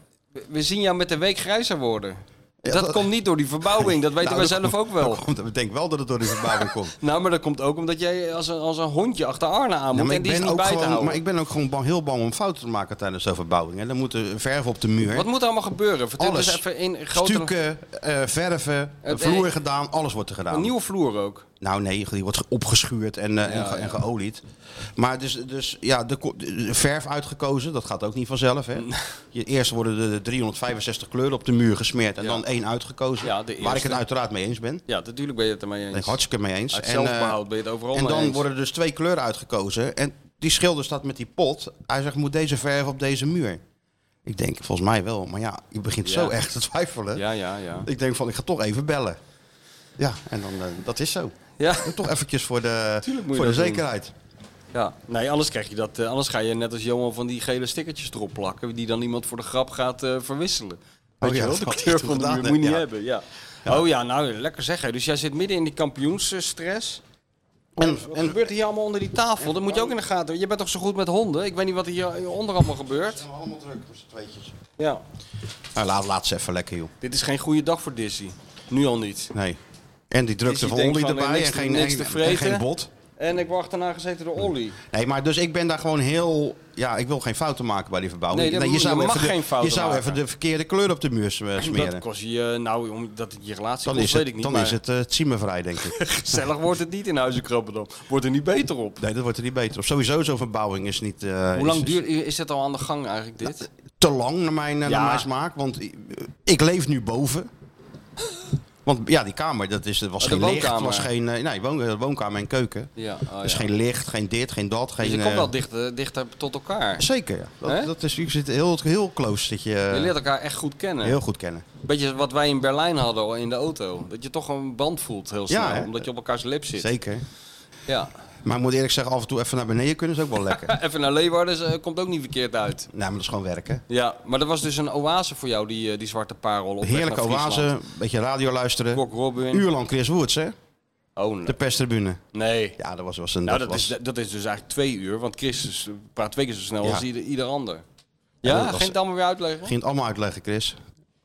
We zien jou met de week grijzer worden. Ja, dat, dat- komt niet door die verbouwing, Oh, dat weten Nou, wij dat zelf komt- ook wel. dat komt- Ik denk wel dat het door die verbouwing komt. Nou, maar dat komt ook omdat jij als een, als een hondje achter Arne aan Ja, moet maar, en ik die is ben niet ook bij te gewoon, houden. maar ik ben ook gewoon bang, heel bang om fouten te maken tijdens zo'n verbouwing. En dan moet er verf op de muur. Wat moet er allemaal gebeuren? Vertel Alles. eens even in grote... Stukken, eh, verven, Het- vloer eh, gedaan, alles wordt er gedaan. Een nieuwe vloer ook. Nou nee, die wordt ge- opgeschuurd en, eh, en, ge- en geolied. Maar dus, dus ja, de, ko- de- de verf uitgekozen, dat gaat ook niet vanzelf. Hè? Je, eerst worden de, de 365 kleuren op de muur gesmeerd en Ja. dan één uitgekozen. Ja, de waar ik eerste. het uiteraard mee eens ben. Daar Ja, natuurlijk ben je het ermee ben ik eens. hartstikke mee eens. Uit eh, zelfbehoud ben je het overal En mee dan eens. worden er dus twee kleuren uitgekozen. En die schilder staat met die pot. Hij zegt, moet deze verf op deze muur? Ik denk, volgens mij wel. Maar ja, je begint Ja. zo echt te twijfelen. Ja, ja, ja. Ik denk van, ik ga toch even bellen. Ja, en dan, eh, dat is zo. Ja. Doe toch eventjes voor de, Tuurlijk moet je voor de dat doen. zekerheid. ja. Nee, anders, krijg je dat, eh, anders ga je net als Johan van die gele stickertjes erop plakken... die dan iemand voor de grap gaat eh, verwisselen. Weet Oh ja, je wel, dat de had ik kleur toen van de gedaan, muur hè. moet je niet Ja. hebben. Ja. Oh ja, nou, lekker zeggen. Dus jij zit midden in die kampioensstress... En, Wat en gebeurt hier allemaal onder die tafel? Dat moet je ook in de gaten. Je bent toch zo goed met honden? Ik weet niet wat hier eh, onder allemaal gebeurt. allemaal druk met z'n tweetjes. Ja. Nou, laat, laat ze even lekker, joh. Dit is geen goede dag voor Dizzy. Nu al niet. Nee. En die drukte Dus je van denkt Olly van, eh, erbij niks en te- geen, niks en- te en vreten. geen bot. En ik word daarna gezeten door Olly. Nee, maar dus ik ben daar gewoon heel... Ja, ik wil geen fouten maken bij die verbouwing. Nee, dat je moet- zou je mag even de, geen fouten Je zou maken. even de verkeerde kleur op de muur s- eh, smeren. Dat kost je, eh, nou, omdat het je relatie dan kost, is weet het, ik niet. dan maar is het eh Tsiemenvrij, denk ik. gezellig wordt het niet in Huizen Krabbendam. Wordt er niet beter op. nee, dat wordt er niet beter op. Sowieso zo'n verbouwing is niet... eh, Hoe lang is- duurt, is dit al aan de gang eigenlijk dit? te lang naar mijn, eh, Ja. naar mijn smaak. Want i- eh, ik leef nu boven. Want ja, die kamer, dat is, er was Oh, de geen licht. woonkamer. was geen, eh, nee, woon- eh, woonkamer en keuken. Ja, oh ja. Dus geen licht, geen dit, geen dat. Geen, Dus je eh, komt wel dichter, dichter tot elkaar. Zeker, ja. Hè? Dat, dat is, je zit heel, heel close, dat je Je eh, leert elkaar echt goed kennen. heel goed kennen. Beetje wat wij in Berlijn hadden al in de auto. Dat je toch een band voelt heel snel. Ja, hè? omdat je op elkaars lip zit. Zeker. Ja. Maar ik moet eerlijk zeggen, af en toe even naar beneden kunnen is ook wel lekker. Even naar Leeuwarden eh, komt ook niet verkeerd uit. nou, maar dat is gewoon werken. Ja, maar dat was dus een oase voor jou, die, eh, die zwarte parel. Op Heerlijke oase, oase. een beetje radio luisteren. Bok Robin. Een uur lang Chris Woods, hè? Oh, nee. De perstribune. nee. Ja, dat was, was een... nou, dat, dat was, is, dat is dus eigenlijk twee uur, want Christus praat twee keer zo snel Ja. als ieder, ieder ander. Ja, Ja, dat was- ging het allemaal weer uitleggen? Ging het allemaal uitleggen, Chris.